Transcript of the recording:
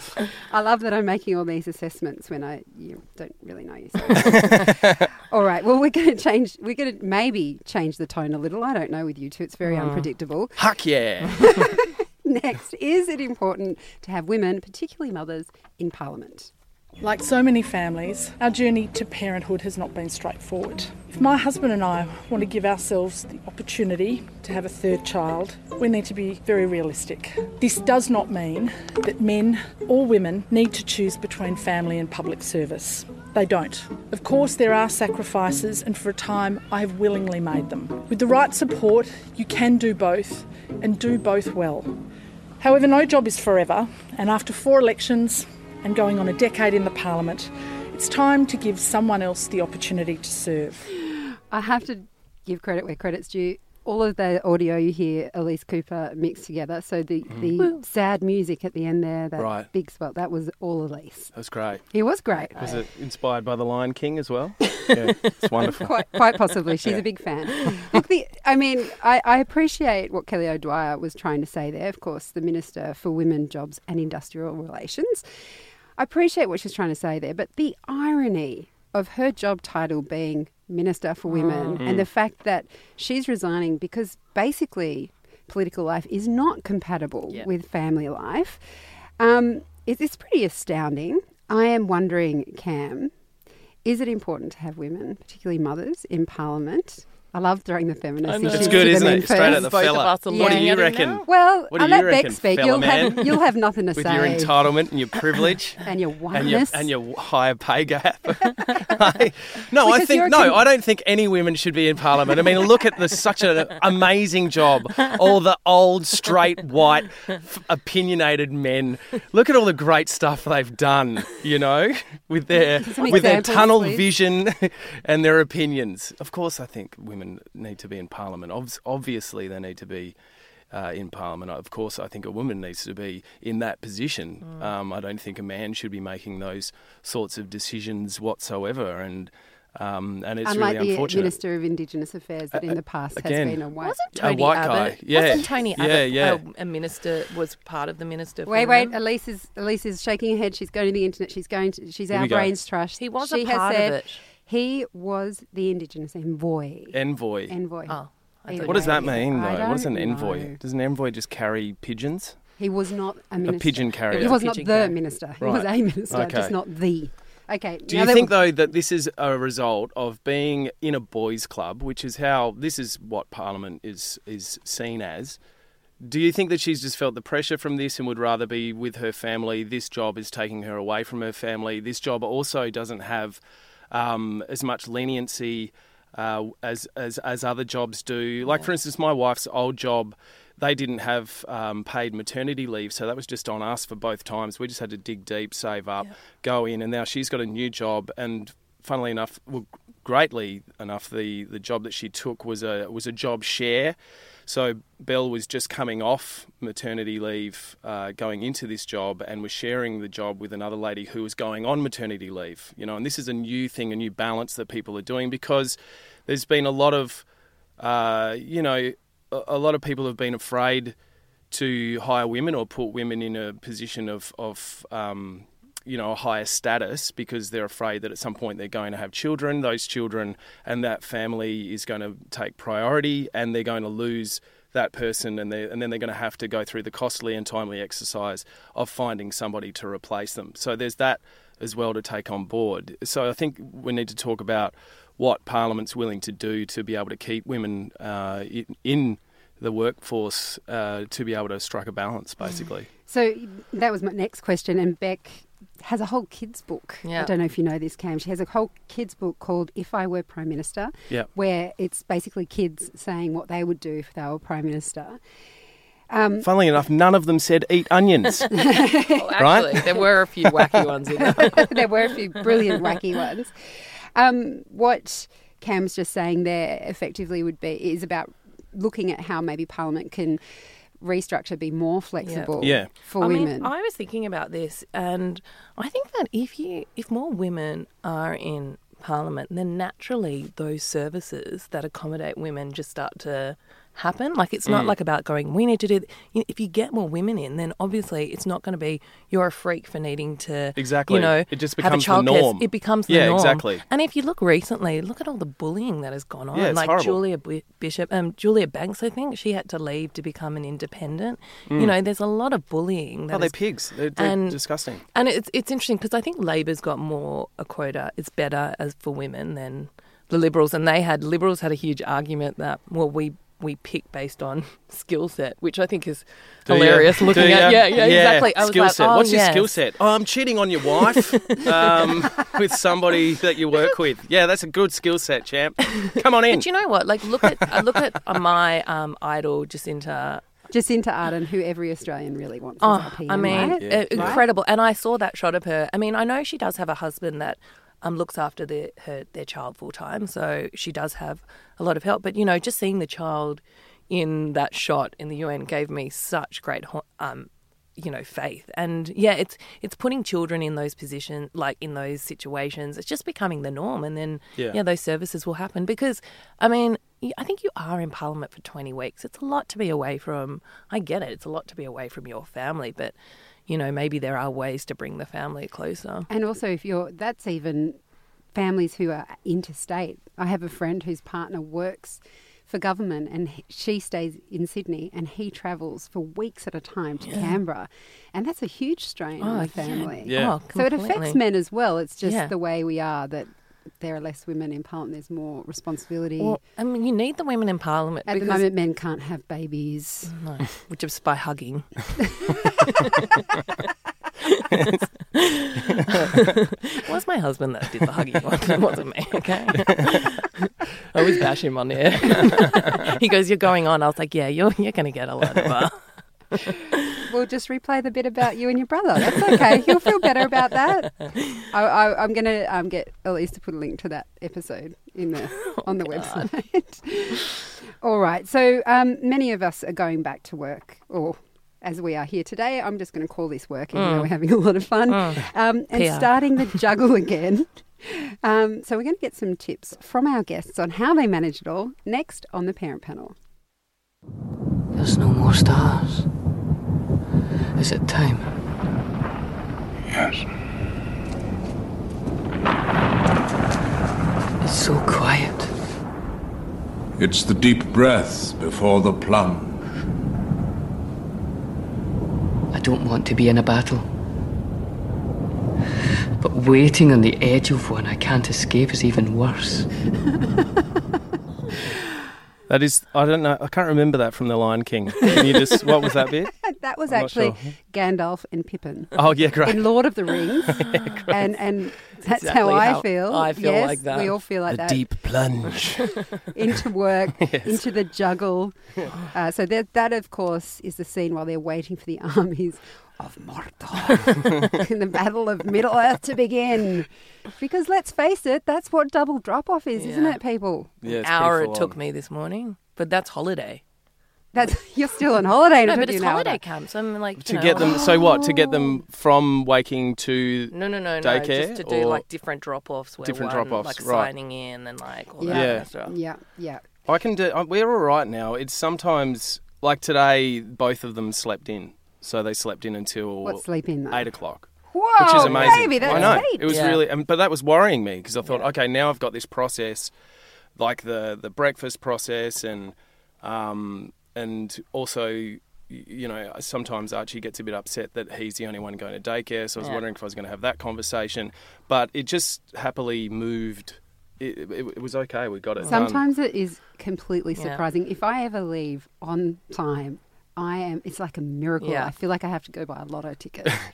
I love that I'm making all these assessments when I you don't really know you. so- all right. Well, we're going to change. We're going to maybe change the tone a little. I don't know with you two. It's Hmm. very unpredictable. Huck yeah. Next, is it important to have women, particularly mothers, in Parliament? Like so many families, our journey to parenthood has not been straightforward. If my husband and I want to give ourselves the opportunity to have a third child, we need to be very realistic. This does not mean that men or women need to choose between family and public service. They don't. Of course, there are sacrifices, and for a time, I have willingly made them. With the right support, you can do both and do both well. However, no job is forever, and after four elections and going on a decade in the Parliament, it's time to give someone else the opportunity to serve. I have to give credit where credit's due. All of the audio you hear Elise Cooper mixed together. So the, the sad music at the end there, that Hmm. Right. big spot, that was all Elise. That was great. He was great. Was it inspired by The Lion King as well? yeah, it's wonderful. quite, quite possibly. She's a big fan. Look, the, I mean, I, I appreciate what Kelly O'Dwyer was trying to say there. Of course, the Minister for Women, Jobs and Industrial Relations. I appreciate what she's trying to say there, but the irony of her job title being Minister for Women and the fact that she's resigning because basically political life is not compatible with family life. Um, it, it's pretty astounding. I am wondering, Cam, is it important to have women, particularly mothers, in Parliament? I love throwing the feminist issues It's good, to isn't them in it? Straight at the first. Both of fella. us are What do looking you at him reckon? Well, What do I'll you let reckon, Beck speak. fella You'll have, man? you'll have nothing to With say. your entitlement and your privilege and your and your oneness. and your higher pay gap. no, I Because you're think no, con- I don't think any women should be in Parliament. I mean, look at the such an amazing job. All the old, straight, white, f- opinionated men. Look at all the great stuff they've done. You know, with their Some with their examples, tunnel please. vision and their opinions. Of course, I think women need to be in Parliament. Obs obviously, they need to be uh, in Parliament. Of course, I think a woman needs to be in that position. Mm. Um, I don't think a man should be making those sorts of decisions whatsoever. And um, and it's Unlike really the unfortunate. Uh, Minister of Indigenous Affairs that in the past again, has been a white. Wasn't A Tony white Abbott? guy, yeah. Wasn't Tony Yeah, Abbott yeah. A, a minister? Was part of the minister? For Wait, wait. uh, women? Elise is Elise is shaking her head. She's going to the internet. She's going. To, she's Here our we go. brains trust. He was a She part has of said it. He was the Indigenous envoy. envoy. envoy. Oh, I Either thought what does that way, mean, I though? What is don't an envoy? know. Does an envoy just carry pigeons? He was not a minister. pigeon carrier. He was not the Pigeon carrier. minister. He Right. was a minister, just Okay. not the. Okay. Do now you that think, we- though, that this is a result of being in a boys' club, which is how this is what Parliament is is seen as? Do you think that she's just felt the pressure from this and would rather be with her family? This job is taking her away from her family. This job also doesn't have um, as much leniency uh, as, as as other jobs do. Like, for instance, my wife's old job. They didn't have um, paid maternity leave, so that was just on us for both times. We just had to dig deep, save up, go in, and now she's got a new job. And funnily enough, well, greatly enough, the, the job that she took was a was a job share. So Belle was just coming off maternity leave, uh, going into this job, and was sharing the job with another lady who was going on maternity leave. You know, and this is a new thing, a new balance that people are doing because there's been a lot of, uh, you know, a, a lot of people have been afraid to hire women or put women in a position of of um, you know a higher status because they're afraid that at some point they're going to have children those children and that family is going to take priority and they're going to lose that person and they and then they're going to have to go through the costly and timely exercise of finding somebody to replace them so there's that as well to take on board. So I think we need to talk about what Parliament's willing to do to be able to keep women uh, i- in the workforce uh, to be able to strike a balance, basically. So that was my next question. And Beck has a whole kids book. Yeah. I don't know if you know this, Cam. She has a whole kids book called "If I Were Prime Minister," Yeah. where it's basically kids saying what they would do if they were prime minister. Um, Funnily enough, none of them said eat onions. Oh, actually, there were a few wacky ones in there. there were a few brilliant wacky ones. Um, what Cam's just saying there effectively would be is about looking at how maybe Parliament can restructure, be more flexible Yeah. for I women. Mean, I was thinking about this, and I think that if you if more women are in parliament, then naturally those services that accommodate women just start to happen. Like it's Mm. not like about going, we need to do. Th-. You- If you get more women in, then obviously it's not going to be you're a freak for needing to Exactly. You know, It just have a becomes the childcare. norm. It becomes the Yeah, norm. exactly. And if you look recently, look at all the bullying that has gone on. Yeah, it's like horrible. Julia B- Bishop, um, Julia Banks, I think she had to leave to become an independent. Mm. You know, there's a lot of bullying. Oh, that they're is- pigs. They're, they're and- disgusting. and it's it's interesting because I think Labor's got more a quota. It's better as for women than the Liberals, and they had Liberals had a huge argument that well we we pick based on skill set, which I think is Do ya? hilarious. Do Looking at yeah ya? yeah, exactly. I was skill like, set. oh, What's your yes. skill set? Oh, I'm cheating on your wife um, with somebody that you work with. Yeah, that's a good skill set, champ. Come on in. But you know what? Like look at I look at uh, my um, idol Jacinta Jacinta Arden, who every Australian really wants as Oh, our PM, I mean, right? uh, incredible. And I saw that shot of her. I mean, I know she does have a husband that um, looks after their, her, their child full time, so she does have a lot of help. But, you know, just seeing the child in that shot in the UN gave me such great, ho- um, you know, faith. And yeah, it's it's putting children in those positions, like in those situations. It's just becoming the norm. And then, Yeah. yeah those services will happen because I mean y- I think you are in Parliament for 20 weeks. It's a lot to be away from. I get it. It's a lot to be away from your family, but you know maybe there are ways to bring the family closer. And also, if you're, that's even families who are interstate. I have a friend whose partner works for government and he- she stays in Sydney and he travels for weeks at a time to Canberra. And that's a huge strain on a family. Yeah. Oh, So it completely. affects men as well. It's just Yeah. the way we are that there are less women in parliament, there's more responsibility. Well, I mean, you need the women in Parliament at the because, moment, men can't have babies. No, which is by hugging. it was my husband that did the hugging one. It wasn't me. Okay. I always bash him on there. he goes, "You're going on." I was like, "Yeah, you're you're going to get a lot of." Uh, We'll just replay the bit about you and your brother. That's okay. You'll feel better about that. I, I, I'm going to um, get Elise to put a link to that episode in the Oh on the website. All right. So um, many of us are going back to work, or as we are here today, I'm just going to call this work, even Mm. though we're having a lot of fun, um, and PR. starting the juggle again. Um, so we're going to get some tips from our guests on how they manage it all next on the parent panel. There's no more stars. Is it time? Yes. It's so quiet. It's the deep breath before the plunge. I don't want to be in a battle. But waiting on the edge of one I can't escape is even worse. That is, I don't know, I can't remember that from The Lion King. Can you just, what was that bit? That was I'm not actually sure. Gandalf and Pippin. Oh, yeah, great. in Lord of the Rings, and and that's how Exactly I how feel. I feel yes, like that. We all feel like that. plunge. Into work, into the juggle. Uh, so that that of course is the scene while they're waiting for the armies of Mordor in the battle of Middle Earth to begin. Because let's face it, that's what double drop off is, isn't Yeah. it, people? Yeah, it's hour pretty it full took on. me this morning, but that's holiday. That's you're still on holiday. and No, it but took it's you an hour holiday camp. So I'm like you To know, get them, so what? To get them from waking to. No, no, no, no. Daycare just to do or- like different drop-offs. Where Different one, drop-offs, like right. signing in and like all that Yeah. kind of stuff. Yeah, yeah. I can do, I- we're all right now. It's sometimes, like today, both of them slept in. So they slept in until What's sleep in though? eight o'clock. Whoa, which is amazing. baby, Oh, that's I know late. it was Yeah. really, um, but that was worrying me because I thought, okay, now I've got this process, like the the breakfast process, and um, and also you know, sometimes Archie gets a bit upset that he's the only one going to daycare. So I was Yeah. wondering if I was going to have that conversation, but it just happily moved. It, it, it was okay. We got it. done. Sometimes it is completely um, Yeah. surprising. If I ever leave on time, I am. It's like a miracle. Yeah. I feel like I have to go buy a lotto ticket.